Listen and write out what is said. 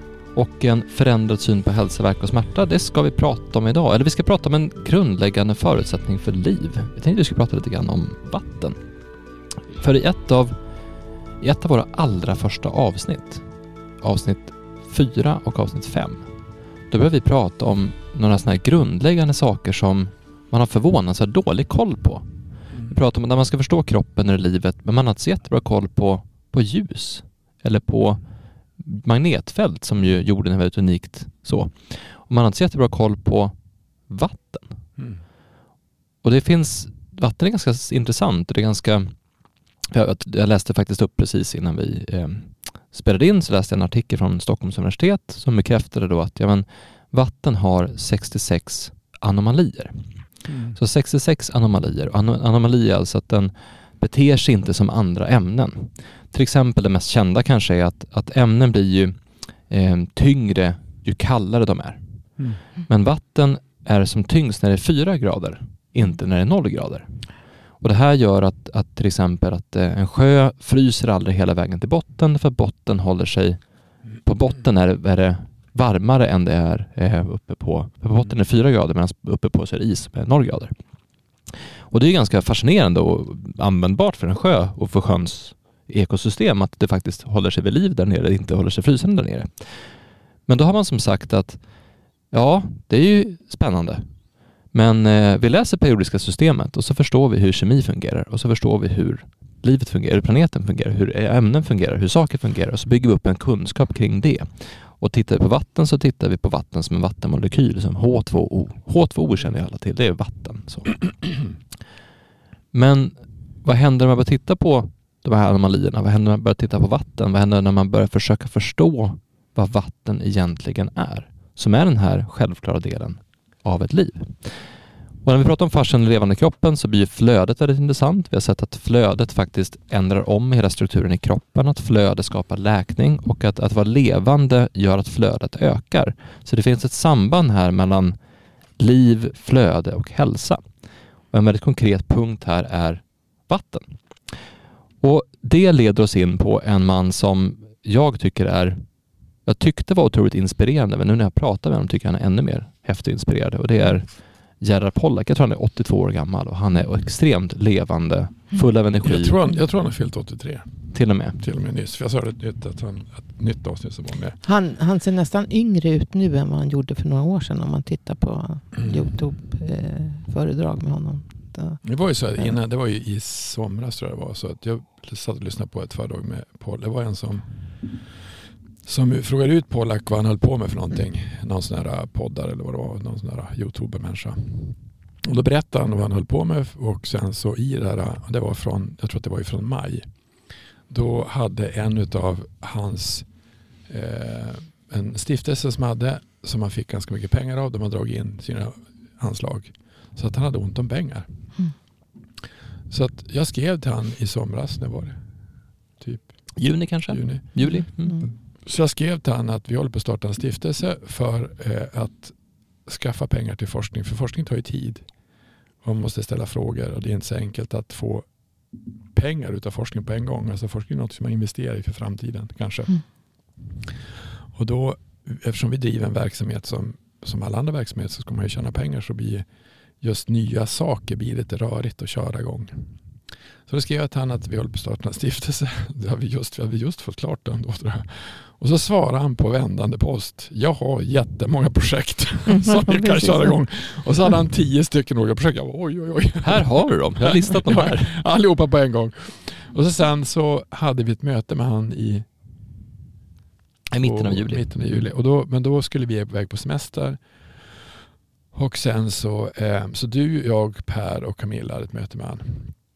Och en förändrad syn på hälsa, värk och smärta, det ska vi prata om idag. Eller vi ska prata om en grundläggande förutsättning för liv. Jag tänkte vi skulle prata lite grann om vatten. För i ett av, i ett av våra allra första avsnitt, avsnitt 4 och avsnitt 5, då började vi prata om några sådana här grundläggande saker som man har förvånansvärt dålig koll på. Vi pratar om att man ska förstå kroppen eller livet, men man har inte så jättebra koll på, på ljus eller på magnetfält som ju jorden är väldigt unikt så. Och man har inte så jättebra koll på vatten. Mm. Och det finns, vatten är ganska intressant och det är ganska, jag, jag läste faktiskt upp precis innan vi eh, spelade in så läste jag en artikel från Stockholms universitet som bekräftade då att ja, men, vatten har 66 anomalier. Mm. Så 66 anomalier. Anomali är alltså att den beter sig inte som andra ämnen. Till exempel det mest kända kanske är att, att ämnen blir ju eh, tyngre ju kallare de är. Mm. Men vatten är som tyngst när det är 4 grader, inte när det är 0 grader. Och det här gör att, att till exempel att eh, en sjö fryser aldrig hela vägen till botten för botten håller sig, på botten är, det- är det varmare än det är eh, uppe på, för på botten är 4 grader medan uppe på så är det is med 0 grader. Och det är ganska fascinerande och användbart för en sjö och för sjöns ekosystem att det faktiskt håller sig vid liv där nere, inte håller sig frysande där nere. Men då har man som sagt att ja, det är ju spännande. Men eh, vi läser periodiska systemet och så förstår vi hur kemi fungerar och så förstår vi hur livet fungerar, hur planeten fungerar, hur ämnen fungerar, hur saker fungerar och så bygger vi upp en kunskap kring det. Och tittar vi på vatten så tittar vi på vatten som en vattenmolekyl, som H2O. H2O känner ju alla till, det är vatten. Så. Men vad händer när man börjar titta på de här anomalierna? Vad händer när man börjar titta på vatten? Vad händer när man börjar försöka förstå vad vatten egentligen är? Som är den här självklara delen av ett liv. Och när vi pratar om fascian i levande kroppen så blir flödet väldigt intressant. Vi har sett att flödet faktiskt ändrar om hela strukturen i kroppen, att flöde skapar läkning och att, att vara levande gör att flödet ökar. Så det finns ett samband här mellan liv, flöde och hälsa. Och en väldigt konkret punkt här är vatten. Och det leder oss in på en man som jag tycker är, jag tyckte var otroligt inspirerande, men nu när jag pratar med honom tycker jag han är ännu mer häftig och inspirerande och det är Gerhard Pollack. Jag tror han är 82 år gammal och han är extremt levande, full av energi Jag, tror han, jag tror han har fyllt 83 till och med. till och med nyss. För jag sa det ett, ett, ett, ett nytt avsnitt som var med. Han, han ser nästan yngre ut nu än vad han gjorde för några år sedan om man tittar på Youtube-föredrag med honom. Det var ju så här, innan, det var ju i somras tror jag det var så att jag satt och lyssnade på ett föredrag med Paul. Det var en som som frågade ut Pollack vad han höll på med för någonting. Någon sån här poddar eller vad det var. Någon sån här youtuber-människa. Och då berättade han vad han höll på med och sen så i det här, det var från, jag tror att det var från maj. Då hade en av hans, eh, en stiftelse som hade, som han fick ganska mycket pengar av, de har dragit in sina anslag. Så att han hade ont om pengar. Mm. Så att jag skrev till han i somras, när var det? Typ Juni kanske? juni. Juli? Mm. Så jag skrev till han att vi håller på att starta en stiftelse för eh, att skaffa pengar till forskning. För forskning tar ju tid. Man måste ställa frågor och det är inte så enkelt att få pengar utav forskning på en gång. Alltså forskning är något som man investerar i för framtiden kanske. Mm. Och då, eftersom vi driver en verksamhet som, som alla andra verksamheter så ska man ju tjäna pengar så blir just nya saker blir lite rörigt att köra igång. Så då skrev jag till han att vi håller på att starta en stiftelse. Det har vi just, vi hade just fått klart den då tror jag. Och så svarade han på vändande post. Jag har jättemånga projekt som vi kan köra igång. Och så hade han tio stycken olika projekt. Jag bara, oj, oj, oj. Här har du dem, jag har listat dem här. Allihopa på en gång. Och så sen så hade vi ett möte med han i I mitten av juli. Mitten av juli. Och då, men då skulle vi iväg på semester. Och sen så, eh, så du, jag, Per och Camilla hade ett möte med han.